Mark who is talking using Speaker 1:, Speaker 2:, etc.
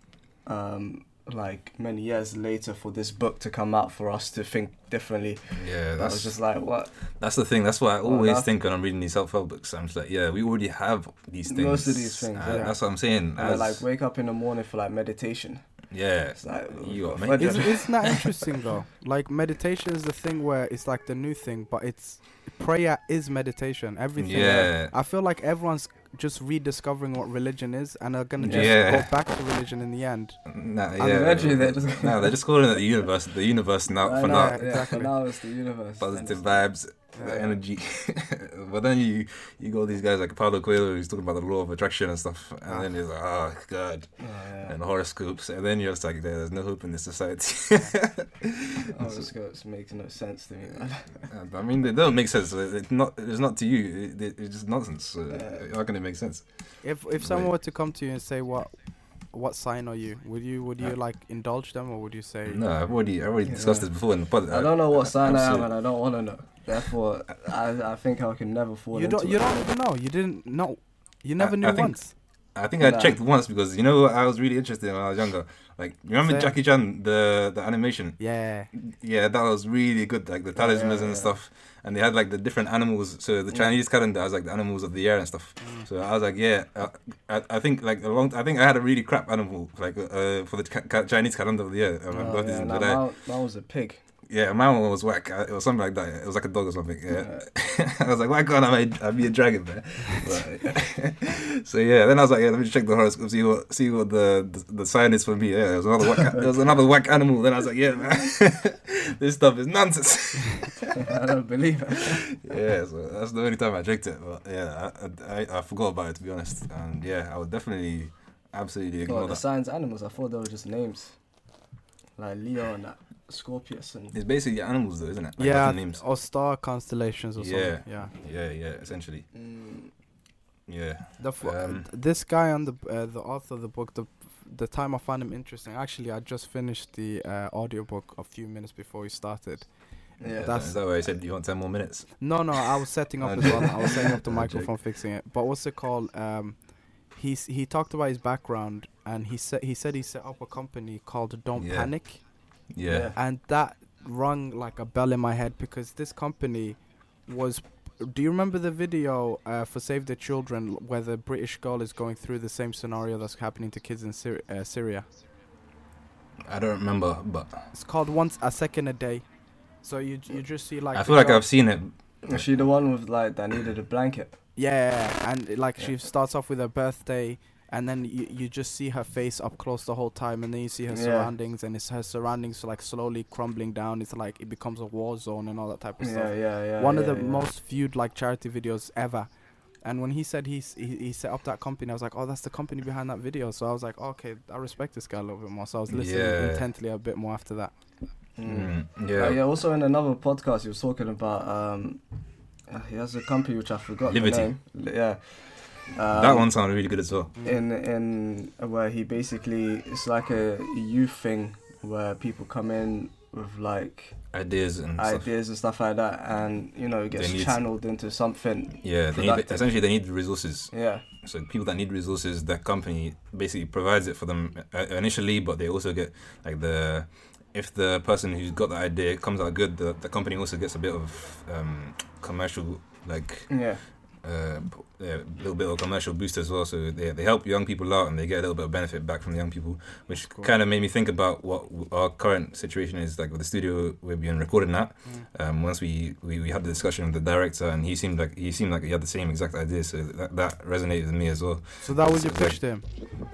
Speaker 1: um like many years later for this book to come out for us to think differently
Speaker 2: yeah,
Speaker 1: I
Speaker 2: that's
Speaker 1: was just like what
Speaker 2: that's the thing. That's what I always
Speaker 1: that's-
Speaker 2: think when I'm reading these self-help books. I'm just like, yeah, we already have these things.
Speaker 1: Most of these things,
Speaker 2: Uh,
Speaker 1: yeah.
Speaker 2: That's what I'm saying. As-
Speaker 1: like wake up in the morning for like meditation
Speaker 2: yeah,
Speaker 1: it's like
Speaker 2: You are,
Speaker 1: for-
Speaker 2: mate.
Speaker 3: Isn't, isn't that interesting though? Like meditation is the thing where it's like the new thing, but it's prayer is meditation. Everything.
Speaker 2: Yeah.
Speaker 3: I feel like everyone's just rediscovering what religion is, and are gonna just
Speaker 2: Yeah.
Speaker 3: go back to religion in the end.
Speaker 2: Nah,
Speaker 1: I'm
Speaker 2: yeah.
Speaker 1: literally they're just-
Speaker 2: no, they're just calling it the universe. The universe now
Speaker 1: I
Speaker 2: for
Speaker 1: know,
Speaker 2: now.
Speaker 1: yeah, for now it's the universe
Speaker 2: Positive
Speaker 1: Positive
Speaker 2: vibes,
Speaker 3: Yeah.
Speaker 2: the energy. but then you you go these guys like Paulo Coelho, who's talking about the law of attraction and stuff, and
Speaker 3: Ah.
Speaker 2: then he's like, oh god,
Speaker 1: oh, yeah.
Speaker 2: and horoscopes, and then you're just like, there's no hope in this society.
Speaker 1: horoscopes makes no sense to me man.
Speaker 2: I mean, they don't make sense. It's not. It's not to you. It, it- it's just nonsense. So
Speaker 1: Yeah.
Speaker 2: how can it make sense?
Speaker 3: If if someone were to come to you and say what what sign are you, would you would you
Speaker 2: Uh,
Speaker 3: like indulge them or would you say
Speaker 2: No, I've already, I've already
Speaker 1: Yeah.
Speaker 2: discussed this before in the pod.
Speaker 1: I don't know what sign I am and I don't want to know. Therefore, I, I think I can never fall
Speaker 3: you
Speaker 1: into
Speaker 3: don't
Speaker 1: it.
Speaker 3: you don't even know you didn't know you never
Speaker 2: I
Speaker 3: knew
Speaker 2: think-
Speaker 3: once.
Speaker 2: I think I checked once because you know I was really interested when I was younger. Like remember
Speaker 3: Same.
Speaker 2: Jackie Chan the the animation?
Speaker 3: Yeah.
Speaker 2: Yeah, that was really good. Like the talismans
Speaker 1: yeah,
Speaker 2: and
Speaker 1: yeah.
Speaker 2: stuff, and they had like the different animals. So the. Chinese calendar has like the animals of the year and stuff.
Speaker 3: Mm.
Speaker 2: So I was like, yeah, uh, I, I think like a long. I think I had a really crap animal like uh, for the Chinese calendar of the year.
Speaker 1: Oh, yeah,
Speaker 2: July.
Speaker 1: mine, mine was a pig.
Speaker 2: Yeah, my one was whack. It was something like that. It was like a dog or something. Yeah. I was like, why can't I be, I be a dragon, man? But- so yeah, then I was like, yeah, let me check the horoscope, see what see what the the, the sign is for me. Yeah, there was another whack, there was another whack animal. Then I was like, yeah, man, this stuff is nonsense.
Speaker 1: I don't believe it.
Speaker 2: yeah, so that's the only time I checked it. But yeah, I, I, I forgot about it to be honest. And yeah, I would definitely, absolutely ignore
Speaker 1: God, the
Speaker 2: that.
Speaker 1: signs animals, I thought they were just names. Like Leo and that, Scorpius and...
Speaker 2: It's basically animals, though, isn't it? Like
Speaker 3: yeah,
Speaker 2: different names.
Speaker 3: or star constellations or
Speaker 2: Yeah.
Speaker 3: something. Yeah.
Speaker 2: Yeah, yeah, essentially.
Speaker 1: Mm,
Speaker 2: Yeah.
Speaker 3: The f-
Speaker 2: Um,
Speaker 3: this guy on the uh, the author of the book the the time I found him interesting. Actually, I just finished the uh, audiobook a few minutes before we started.
Speaker 1: yeah,
Speaker 3: that's-
Speaker 2: is that why I said you want ten more minutes?
Speaker 3: No, no, I was setting up
Speaker 2: I'm
Speaker 3: as well. I was setting up the microphone, fixing it. But what's it called? Um, he's he talked about his background, and he said he said he set up a company called Don't
Speaker 2: Yeah.
Speaker 3: Panic,
Speaker 2: Yeah.
Speaker 1: Yeah.
Speaker 3: and that rung like a bell in my head because this company was. Do you remember the video uh, for Save the Children where the British girl is going through the same scenario that's happening to kids in Syri- uh, Syria?
Speaker 2: I don't remember, but
Speaker 3: It's called Once a Second a Day. So you you just see like
Speaker 2: I feel like
Speaker 3: girl-
Speaker 2: I've seen it.
Speaker 1: Was she the one with like that needed a blanket?
Speaker 3: Yeah, and it, like she starts off with her birthday, and then you, you just see her face up close the whole time, and then you see her
Speaker 1: Yeah.
Speaker 3: surroundings, and it's her surroundings like slowly crumbling down. It's like it becomes a war zone and all that type of
Speaker 1: Yeah,
Speaker 3: stuff.
Speaker 1: yeah, yeah.
Speaker 3: One of the
Speaker 1: yeah.
Speaker 3: most viewed like charity videos ever. And when he said he's, he he set up that company, I was like, oh, that's the company behind that video. So I was like, okay, I respect this guy a little bit more. So I was listening
Speaker 2: Yeah.
Speaker 3: intently a bit more after that.
Speaker 1: Mm.
Speaker 2: Mm,
Speaker 1: Uh,
Speaker 2: yeah.
Speaker 1: yeah. Also, in another podcast, he was talking about um, uh, he has a company which I forgot
Speaker 2: Livity.
Speaker 1: the name. Yeah. Um,
Speaker 2: that one sounded really good as well.
Speaker 1: in in where he basically it's like a youth thing where people come in with like
Speaker 2: ideas and stuff.
Speaker 1: ideas and stuff like that, and you know it gets
Speaker 2: need-
Speaker 1: channeled into something.
Speaker 2: Yeah, they need, essentially they need resources.
Speaker 1: Yeah,
Speaker 2: So people that need resources, that company basically provides it for them uh, initially, but they also get like the if the person who's got the idea comes out good, the, the company also gets a bit of um, commercial like
Speaker 1: yeah,
Speaker 2: uh, a little bit of commercial boost as well. So they they help young people out and they get a little bit of benefit back from the young people, which kind of made me think about what our current situation is like with the studio we've been recording at. Um, once we, we we had the discussion with the director and he seemed like he seemed like he had the same exact idea, so that that resonated with me as well.
Speaker 3: So that was your pitch to him.